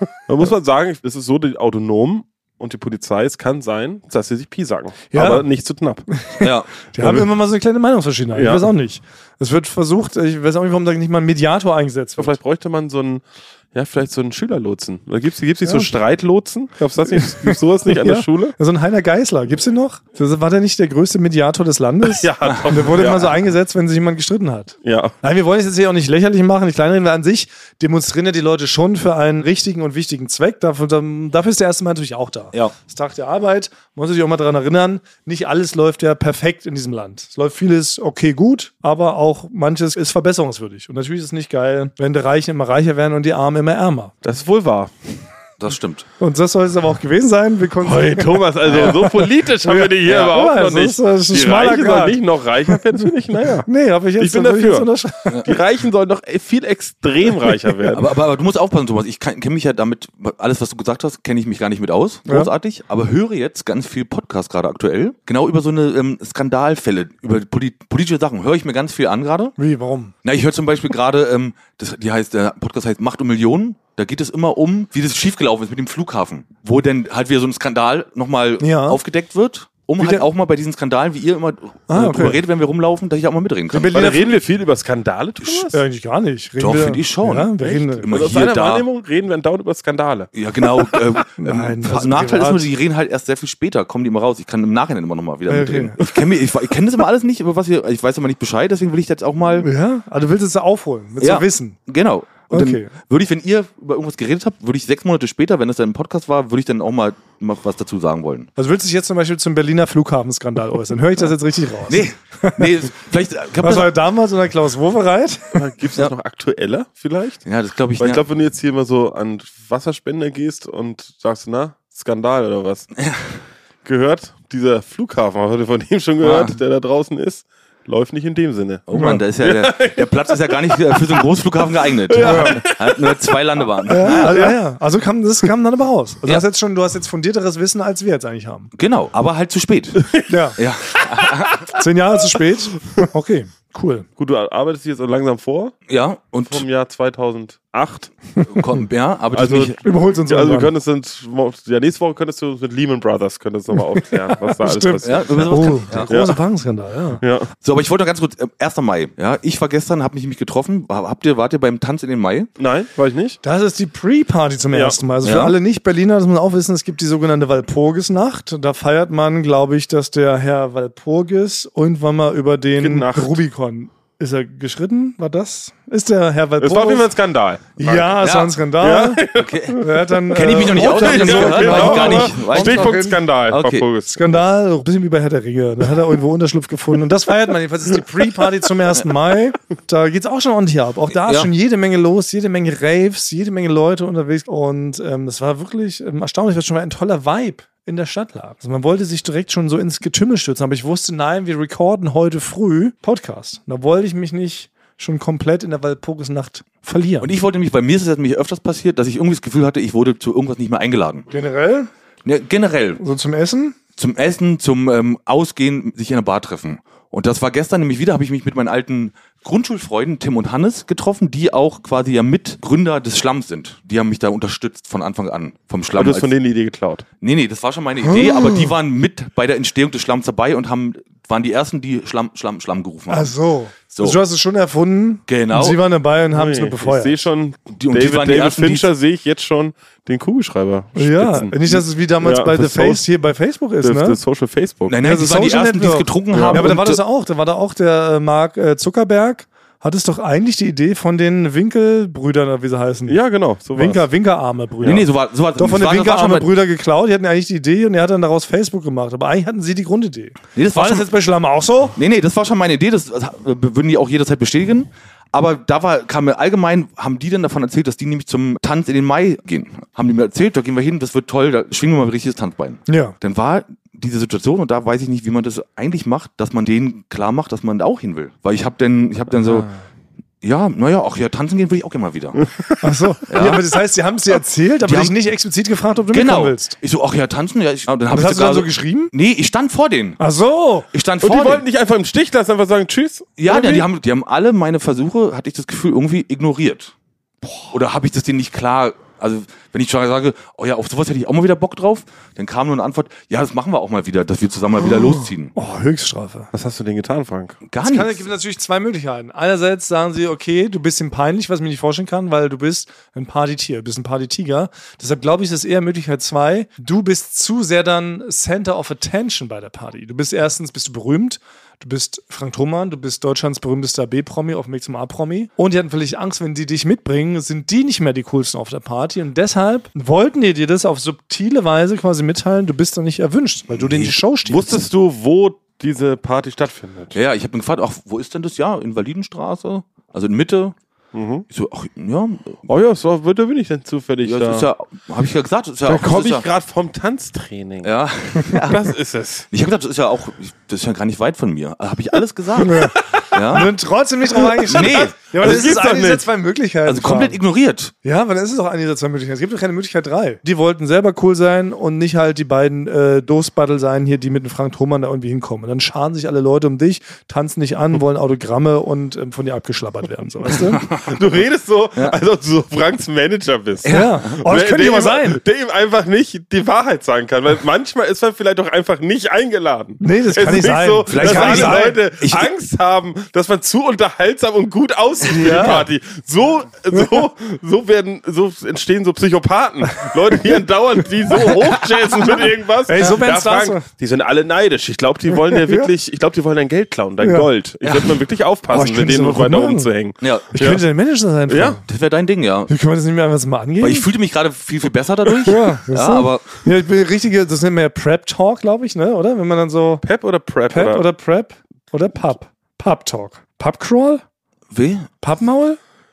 Da muss man sagen, es ist so, die Autonomen und die Polizei, es kann sein, dass sie sich Pi sagen. Ja. Aber nicht zu knapp. ja. Die haben immer mal so eine kleine Meinungsverschiedenheit. Ich Ja. weiß auch nicht. Es wird versucht, ich weiß auch nicht, warum da nicht mal ein Mediator eingesetzt wird. Vielleicht bräuchte man so einen, ja, vielleicht so einen Schülerlotsen. Oder gibt's, gibt's nicht so Streitlotsen? Glaubst du das nicht? Gibt's sowas nicht an der Ja. Schule? So ein Heiner Geißler, gibt's den noch? Das war der nicht der größte Mediator des Landes? doch. Der wurde ja. immer so eingesetzt, wenn sich jemand gestritten hat. Ja. Nein, wir wollen es jetzt hier auch nicht lächerlich machen. Die Kleinreden weil an sich demonstrieren ja die Leute schon für einen richtigen und wichtigen Zweck. Dafür, dafür ist der erste Mal natürlich auch da. Ja. Das ist Tag der Arbeit. Man muss sich auch mal daran erinnern, nicht alles läuft ja perfekt in diesem Land. Es läuft vieles okay gut, aber auch manches ist verbesserungswürdig. Und natürlich ist es nicht geil, wenn die Reichen immer reicher werden und die Armen immer ärmer. Das ist wohl wahr. Das stimmt. Und das soll es aber auch gewesen sein. Wir konnten Hey, Thomas, also so politisch haben wir die hier Ja, überhaupt Thomas, noch das ist- nicht. das ist ein die schmaler Reichen Grat. sollen nicht noch reicher werden, finde ich. Naja. Nee, habe ich jetzt Ich bin würde dafür. jetzt unterschreiben. Die Reichen sollen noch viel extrem reicher werden. Aber, aber, aber du musst aufpassen, Thomas. Ich kenne mich ja damit, alles, was du gesagt hast, kenne ich mich gar nicht mit aus. Ja. Großartig. Aber höre jetzt ganz viel Podcast gerade aktuell. Genau über so eine ähm, Skandalfälle, über polit politische Sachen. Höre ich mir ganz viel an gerade. Wie, warum? Na, ich höre zum Beispiel gerade, ähm, das- die heißt, der Podcast heißt Macht um Millionen. Da geht es immer um, wie das schiefgelaufen ist mit dem Flughafen. Wo denn halt wieder so ein Skandal nochmal Ja. aufgedeckt wird. Um der- halt auch mal bei diesen Skandalen, wie ihr immer Ah, äh, okay. drüber redet, wenn wir rumlaufen, dass ich auch mal mitreden kann. Weil da reden wir viel über Skandale, Thomas? Ja, äh, eigentlich gar nicht. Reden Doch, wir- finde ich schon. Ja, wir Echt? reden, Immer Also aus hier, deiner da. Wahrnehmung reden wir andauernd über Skandale. Ja, genau. Äh, Nein, ähm, also Nachteil ist privat. nur, die reden halt erst sehr viel später, kommen die immer raus. Ich kann im Nachhinein immer nochmal wieder Okay. mitreden. Ich kenne mir- ich, ich kenn das immer alles nicht, über was wir, ich weiß immer nicht Bescheid, deswegen will ich jetzt auch mal. ja? Also du willst es da aufholen, willst Ja. du wissen. Genau. Und Okay. dann würde ich, wenn ihr über irgendwas geredet habt, würde ich sechs Monate später, wenn das dann im Podcast war, würde ich dann auch mal, mal was dazu sagen wollen. Also willst du dich jetzt zum Beispiel zum Berliner Flughafenskandal äußern? Höre ich das jetzt richtig raus? Nee, nee, vielleicht äh, kann man Was war damals unter Klaus Wowereit? Gibt es Äh, das noch aktueller vielleicht? Ja, das glaube ich Weil ich nicht. glaube, wenn du jetzt hier mal so an Wasserspender gehst und sagst, na, Skandal oder was? Gehört? dieser Flughafen, habt ihr von dem schon gehört, der da draußen ist, läuft nicht in dem Sinne. Oh Mann, da ist ja der, der Platz ist ja gar nicht äh, für so einen Großflughafen geeignet. Hat nur zwei Landebahnen. Ja, also, ja. ja. also kam, das kam dann aber raus. Also du, Ja. hast jetzt schon, du hast jetzt fundierteres Wissen, als wir jetzt eigentlich haben. Genau, aber halt zu spät. Ja, Ja. zehn Jahre zu spät. Okay, cool. Gut, du arbeitest dich jetzt auch langsam vor, Ja, und vom Jahr 2008. komm, ja, aber Also, nicht. Überholt uns Ja, also wir irgendwann. können es dann, ja, nächste Woche könntest du mit Lehman Brothers könntest du nochmal aufklären, was da alles Stimmt. passiert. Ja, über sowas Oh, kann- der ja. große Bankenskandal, ja. Ja. So, aber ich wollte noch ganz kurz, äh, 1. Mai, ja, ich war gestern, habe mich nämlich getroffen, habt ihr, wart ihr beim Tanz in den Mai? Nein, war ich nicht. Das ist die Pre-Party zum Ja. ersten Mal. Also für Ja. alle Nicht-Berliner, das muss man auch wissen, es gibt die sogenannte Walpurgisnacht. Da feiert man, glaube ich, dass der Herr Walpurgis irgendwann mal über den Nacht. Rubicon ist er geschritten? War das? Ist der Herr Walpurgis? Es war auf jeden Fall ein Skandal. ja, es Ja. war ein Skandal. Okay. Er hat dann, Kenn ich mich noch nicht rot aus, hab ich noch nicht gesehen. gehört, war ich gar Genau. nicht. Weiß ich Stichpunkt Skandal, Okay. Papurgis. Skandal, ein bisschen wie bei Herr der Ringe. Da hat er irgendwo Unterschlupf gefunden. Und das feiert man. Jedenfalls ist die Pre-Party zum 1. Mai. Da geht's auch schon ordentlich ab. Auch da ist Ja. schon jede Menge los, jede Menge Raves, jede Menge Leute unterwegs. Und ähm, das war wirklich ähm, erstaunlich, was schon mal ein toller Vibe in der Stadt lag. Also man wollte sich direkt schon so ins Getümmel stürzen, aber ich wusste, nein, wir recorden heute früh Podcast. Da wollte ich mich nicht schon komplett in der Walpurgisnacht verlieren. Und ich wollte nämlich, bei mir ist es jetzt nämlich öfters passiert, dass ich irgendwie das Gefühl hatte, ich wurde zu irgendwas nicht mehr eingeladen. generell, Ja, generell, so zum Essen, zum Essen, zum ähm, Ausgehen, sich in einer Bar treffen. Und das war gestern nämlich wieder, habe ich mich mit meinen alten Grundschulfreunden Tim und Hannes getroffen, die auch quasi ja Mitgründer des Schlamms sind. Die haben mich da unterstützt von Anfang an, vom Schlamm. Du hast als- von denen Ah. die Idee geklaut. Nee, nee, das war schon meine Idee, aber die waren mit bei der Entstehung des Schlamms dabei und haben, waren die ersten, die Schlamm, Schlamm, Schlamm gerufen haben. Ach so. So. Also du hast es schon erfunden. Genau. Und Sie waren dabei und haben es Nee, nur ich befeuert. sehe schon, Die- und die David, waren die David ersten, die- Fincher sehe ich jetzt schon den Kugelschreiber. Ja, spitzen. nicht, dass es wie damals Ja, bei The das Face Social- hier bei Facebook ist, das, ne? das Social Facebook. Nein, nein, Also die waren die Social ersten, die es Network. getrunken Ja, haben. Ja, aber da war und, das äh, auch. Da war da auch der äh, Mark äh, Zuckerberg. Hat es doch eigentlich die Idee von den Winkelbrüdern, oder wie sie heißen. Ja, genau. So war's. Winker, Winkerarme Brüder. Nee, nee, so war so war Doch von das den war- das war schon Winkerarme mal- Brüder geklaut. Die hatten eigentlich die Idee und er hat dann daraus Facebook gemacht. Aber eigentlich hatten sie die Grundidee. Nee, das war war das schon- jetzt bei Schlamm auch so? Nee, nee, das war schon meine Idee, das äh, würden die auch jederzeit bestätigen. Aber da war, kam mir allgemein, haben die dann davon erzählt, dass die nämlich zum Tanz in den Mai gehen. Haben die mir erzählt, da gehen wir hin, das wird toll, da schwingen wir mal ein richtiges Tanzbein. Ja. Dann war diese Situation, und da weiß ich nicht, wie man das eigentlich macht, dass man denen klar macht, dass man da auch hin will. Weil ich habe dann, ich habe dann so, ja, naja, ach ja, tanzen gehen will ich auch gerne mal wieder. Ach so. Ja. aber das heißt, sie haben es dir erzählt, aber Die dich haben- nicht explizit gefragt, ob du genau. mitkommen willst. Ich so, ach ja, tanzen, ja, ich, dann hab Das ich hast du sogar dann so geschrieben? Nee, ich stand vor denen. Ach so. Ich stand Und vor die denen. wollten nicht einfach im Stich lassen, einfach sagen Tschüss. Ja, Irgendwie? die, die, haben, die haben alle meine Versuche, hatte ich das Gefühl, irgendwie ignoriert. Oder habe ich das denen nicht klar? Also, wenn ich schon sage, oh ja, auf sowas hätte ich auch mal wieder Bock drauf, dann kam nur eine Antwort, ja, das machen wir auch mal wieder, dass wir zusammen mal wieder losziehen. Oh, Höchststrafe. Was hast du denn getan, Frank? Gar Es kann, nichts. gibt natürlich zwei Möglichkeiten. Einerseits sagen sie, okay, du bist ihm peinlich, was ich mir nicht vorstellen kann, weil du bist ein Partytier, du bist ein Partytiger. Deshalb glaube ich, das ist eher Möglichkeit zwei. Du bist zu sehr dann Center of Attention bei der Party. Du bist erstens, bist du berühmt. Du bist Frank Thoman, du bist Deutschlands berühmtester B-Promi auf dem Weg zum A-Promi. Und die hatten völlig Angst, wenn die dich mitbringen, sind die nicht mehr die coolsten auf der Party. Und deshalb wollten die dir das auf subtile Weise quasi mitteilen, du bist doch nicht erwünscht, weil du denen die Show stehst. Wusstest du, wo diese Party stattfindet? Ja, ja, ich habe ihn gefragt, ach, wo ist denn das? Ja, Invalidenstraße, also in Mitte. Ich so, ach, ja, Oh ja, so da bin ich denn zufällig ja, da. das ist ja, habe ich ja gesagt, das ist ja da auch, das komme ist ich ja, gerade vom Tanztraining. ja. Das ist es. Ich habe gesagt, das ist ja auch, ich- das ist ja gar nicht weit von mir. Habe ich alles gesagt? ja. Und trotzdem nicht drauf eingeschrieben. Nee. Ja, aber Das das, gibt's ist doch eine dieser nicht. zwei Möglichkeiten. Also komplett Frank. ignoriert. Ja, aber das ist doch eine der zwei Möglichkeiten. Es gibt doch keine Möglichkeit drei. Die wollten selber cool sein und nicht halt die beiden äh, Dosbattle sein hier, die mit dem Frank Thoman da irgendwie hinkommen. Und dann scharen sich alle Leute um dich, tanzen dich an, wollen Autogramme und ähm, von dir abgeschlappert werden. So, weißt du? Du redest so, als ob du so Franks Manager bist. ja. Oh, das Der- könnte ja der mal ihm- sein. Der ihm einfach nicht die Wahrheit sagen kann, weil manchmal ist man vielleicht auch einfach nicht eingeladen. Nee, das Es kann ist nicht sein. So, Vielleicht vielleicht dass kann nicht alle sein. Leute Ich- Angst haben, dass man zu unterhaltsam und gut aussieht für Ja. die Party. So, so, so werden, so entstehen so Psychopathen. Leute, die andauernd die so hochjazzen mit irgendwas. Ey, so wenn's das Frank, so- Die sind alle neidisch. Ich glaube, die wollen ja wirklich, ich glaube, die wollen dein Geld klauen, dein Ja. Gold. Ich würde mal wirklich Boah, aufpassen, ich mit könnte denen so noch weiter rummachen. umzuhängen. Ja. Ich könnte dein Manager sein. Frank. Ja. Das wäre dein Ding, ja. Wie können wir das nicht mehr einfach mal angehen? Weil ich fühlte mich gerade viel, viel besser dadurch. ja, weißt du? ja aber ja, ich bin richtige, das nennt man ja Prep-Talk, glaube ich, ne? oder? Wenn man dann so Pep oder Prep? Pep oder, Prep oder Pub. Pub-Talk. Pub-Crawl? weh? Pappmaul?